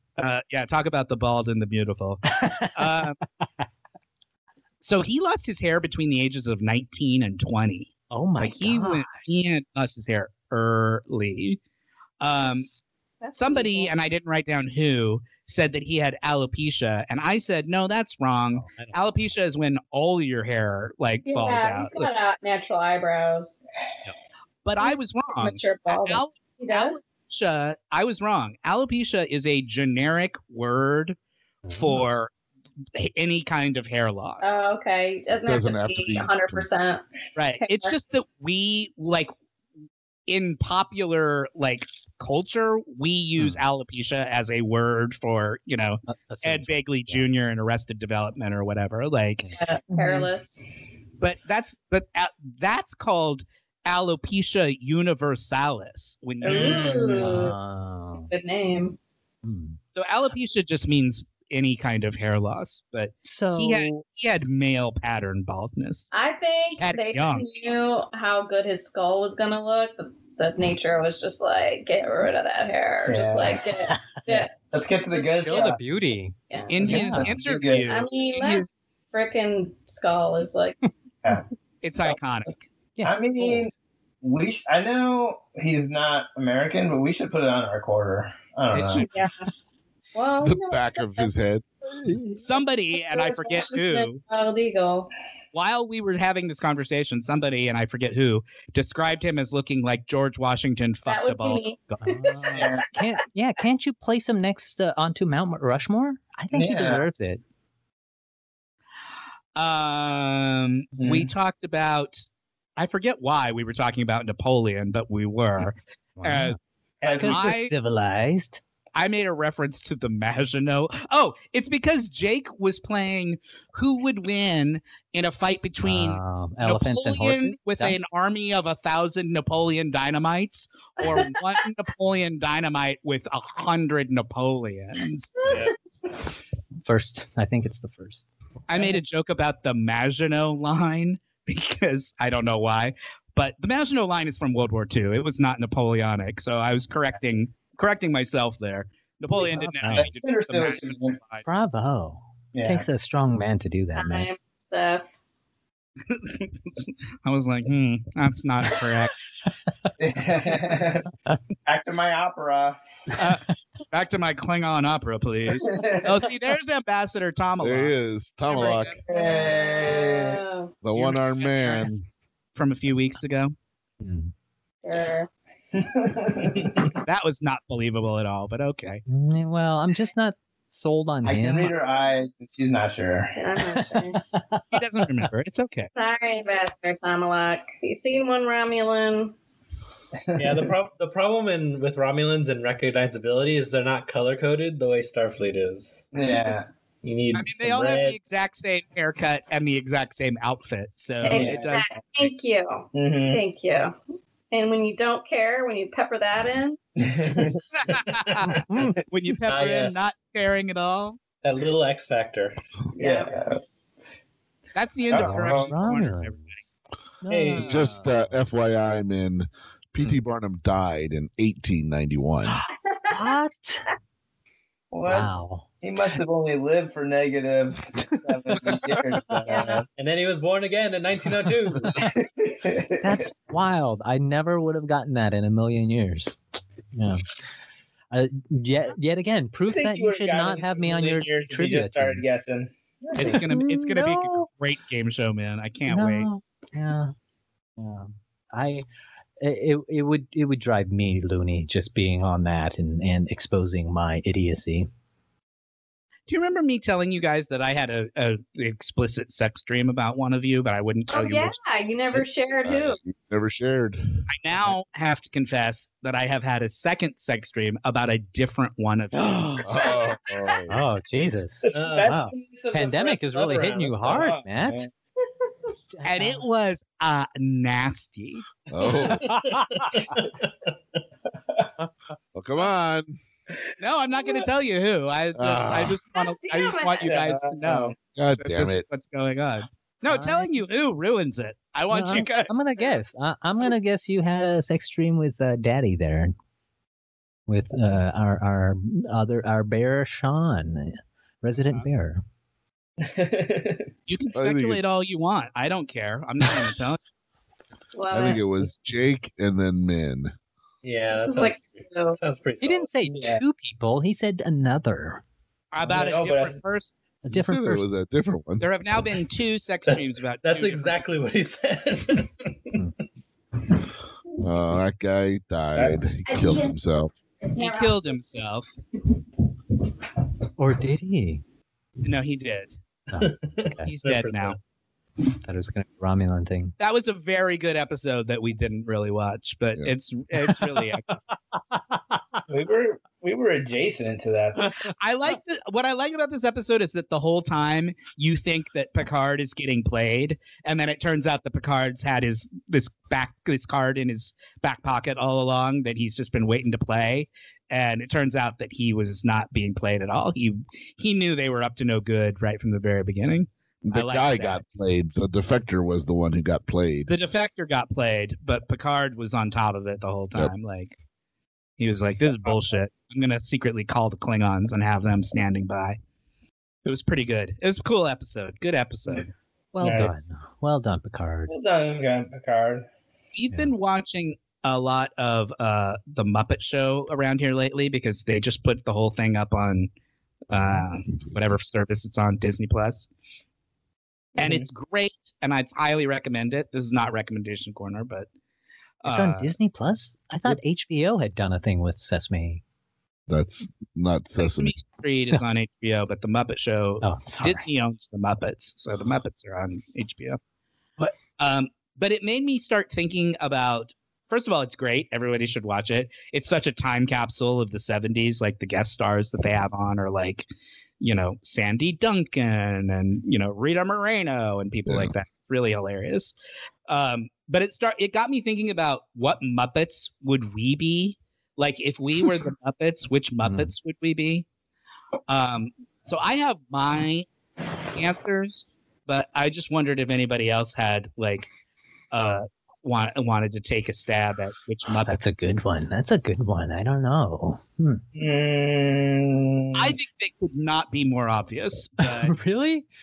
Uh, yeah, talk about the bald and the beautiful. Um, so he lost his hair between the ages of 19 and 20. Oh my like he went he had lost his hair early. Um, That's somebody beautiful. and I didn't write down who said that he had alopecia, and I said no, that's Oh, wrong. Alopecia is when all your hair like yeah, falls out. He's got out natural eyebrows. But I was wrong. Mature bald. he does. Alopecia, I was wrong. Alopecia is a generic word Mm-hmm. for any kind of hair loss. Oh, okay. He doesn't, Doesn't have to be 100. percent Right. Okay. It's just that we like in popular like culture, we use alopecia as a word for, you know, A- a Ed surgeon. Bagley Yeah. Jr. in Arrested Development or whatever. Like, Hmm. uh, Hairless. but that's but a- that's called alopecia universalis when you use it. Ooh, Oh. good name. Hmm. so alopecia just means any kind of hair loss, but So he had he had male pattern baldness. I think Had it they young. just knew how good his skull was gonna look. but The nature was just like, get rid of that hair. Just Yeah. like, get, get. Let's get to the good show the stuff. beauty. Oh, Yeah. In his Yeah. interview, I mean, in that his- freaking skull is like, it's iconic. Yeah. I mean, we. Sh- I know he's not American, but we should put it on our quarter. I don't It know. should- yeah. Well, the you know, back of his head. Somebody and I forget who. Wild Eagle. while we were having this conversation, somebody and I forget who described him as looking like George Washington That fucked a would be bald. me. Ah. Yeah. can't yeah, can't you place him next to, onto Mount Rushmore? I think he Yeah. deserves it. Um, Mm-hmm. we talked about I forget why we were talking about Napoleon, but we were. Uh, Because we're I- civilized. I made a reference to the Maginot. Oh, it's because Jake was playing who would win in a fight between Um, elephants and Napoleon horses. with Yeah. an army of a thousand Napoleon dynamites, or one Napoleon dynamite with a hundred Napoleons. First, I think it's the first. I made a joke about the Maginot line because I don't know why, but the Maginot line is from World War II. It was not Napoleonic, so I was correcting correcting myself there. Napoleon didn't have Oh. anything to do with the Understood what you Maginot line. Bravo. Yeah. Takes a strong man to do that, man. Time stuff. I was like, hmm, that's not correct. Back to my opera. uh, back to my Klingon opera, please. Oh, see, there's Ambassador There he Tomalak is, Tomalak, Hey. Oh, the Do you one armed remember- man. from a few weeks ago. Mm. sure. That was not believable at all, but okay. Mm, Well, I'm just not sold on I can him. read her eyes, but she's not sure. I'm not sure. He doesn't remember. It's okay. Sorry, Ambassador Tomalak. You seen one Romulan? yeah, the problem the problem in with Romulans and recognizability is they're not color coded the way Starfleet is. yeah. You need I mean, they some all have red. the exact same haircut and the exact same outfit, so it does. Exact- Thank you. Hmm? Mhm. Thank you. And when you don't care, when you pepper that in, Mm-hmm. when you pepper Ah, in yes. not caring at all, that little X factor. yeah. yeah. that's the end of Oh, corrections corner. Romulans. everybody. Hey, Just uh, FYI, I'm in. P.T. Mm. Barnum died in 1891. what? What? Wow. He must have only lived for negative 70 years. Yeah. then. Uh, And then he was born again in 1902. That's wild. I never would have gotten that in a million years. Yeah. Uh, yet, yet again, proof think that would you should gotten not have me on million your years if you trivia. just started team. guessing. It's gonna be- it's gonna be a No. great game show, man. I can't wait. No. Yeah. Yeah. I it it would it would drive me loony just being on that and and exposing my idiocy. Do you remember me telling you guys that I had a, a explicit sex dream about one of you, but I wouldn't tell Oh, you yeah. which? You never shared who. Uh, never shared. I now have to confess that I have had a second sex dream about a different one of you. Oh, Oh Jesus. The Oh, wow. specialness of this Pandemic is really rubber hitting you round. hard, Oh, Matt. man. and it was uh nasty. Oh. oh. Well, come on. No, I'm not going to tell you who. I I Ah. just want to. I just want you guys to know God that damn this it. is what's going on. No, All right. telling you who ruins it. I want No, you guys. I'm gonna guess. I, I'm gonna guess you had a sex dream with uh, Daddy there, with uh, our our other our bear Sean, resident bear. You can I think it- speculate all you want. I don't care. I'm not going to tell. you. Love I think it. it was Jake and then Min. yeah, that This is sounds, like so- sounds pretty. He didn't say Yeah. two people. He said another, How About No, a but I- different person. You a said different It person. was a different one. There have now been two sex That- dreams about. That's two different- exactly what he said. Oh, that guy died. He I killed didn't- himself. He Yeah. killed himself. Or did he? No, he did. Oh, okay. He's dead now. That was gonna be a Romulan thing. That was a very good episode that we didn't really watch, but Yeah. it's it's really. we were we were adjacent to that. I like the, what I like about this episode is that the whole time you think that Picard is getting played, and then it turns out that Picard's had his this back this card in his back pocket all along that he's just been waiting to play, and it turns out that he was not being played at all. He he knew they were up to no good right from the very beginning. The like guy that. got played. The defector was the one who got played. The defector got played, but Picard was on top of it the whole Yep. time. Like he was like, "This is bullshit. I'm gonna secretly call the Klingons and have them standing by." It was pretty good. It was a cool episode. Good episode. Well Nice. done, well done, Picard. Well done, Grant Picard. We've Yeah. been watching a lot of uh the Muppet Show around here lately because they just put the whole thing up on uh, whatever service it's on Disney Plus. And Mm-hmm. Mhm. it's great, and I'd highly recommend it. This is not recommendation corner, but It's uh, on Disney Plus. I thought HBO had done a thing with Sesame. That's not Sesame. Sesame Street is on HBO, but the Muppet Show Oh, sorry. Disney owns the Muppets, so the Muppets are on HBO. But um, but it made me start thinking about. First of all, it's great. Everybody should watch it. It's such a time capsule of the '70s. Like the guest stars that they have on are like, you know, Sandy Duncan and you know Rita Moreno and people Yeah. like that. It's Really hilarious. Um, but it start it got me thinking about what Muppets would we be like if we were the Muppets? Which Muppets would we be? Um, so I have my answers, but I just wondered if anybody else had like uh want, wanted to take a stab at which Muppet. That's a good one. That's a good one. I don't know. Hmm. Mm, I think they could not be more obvious. But really?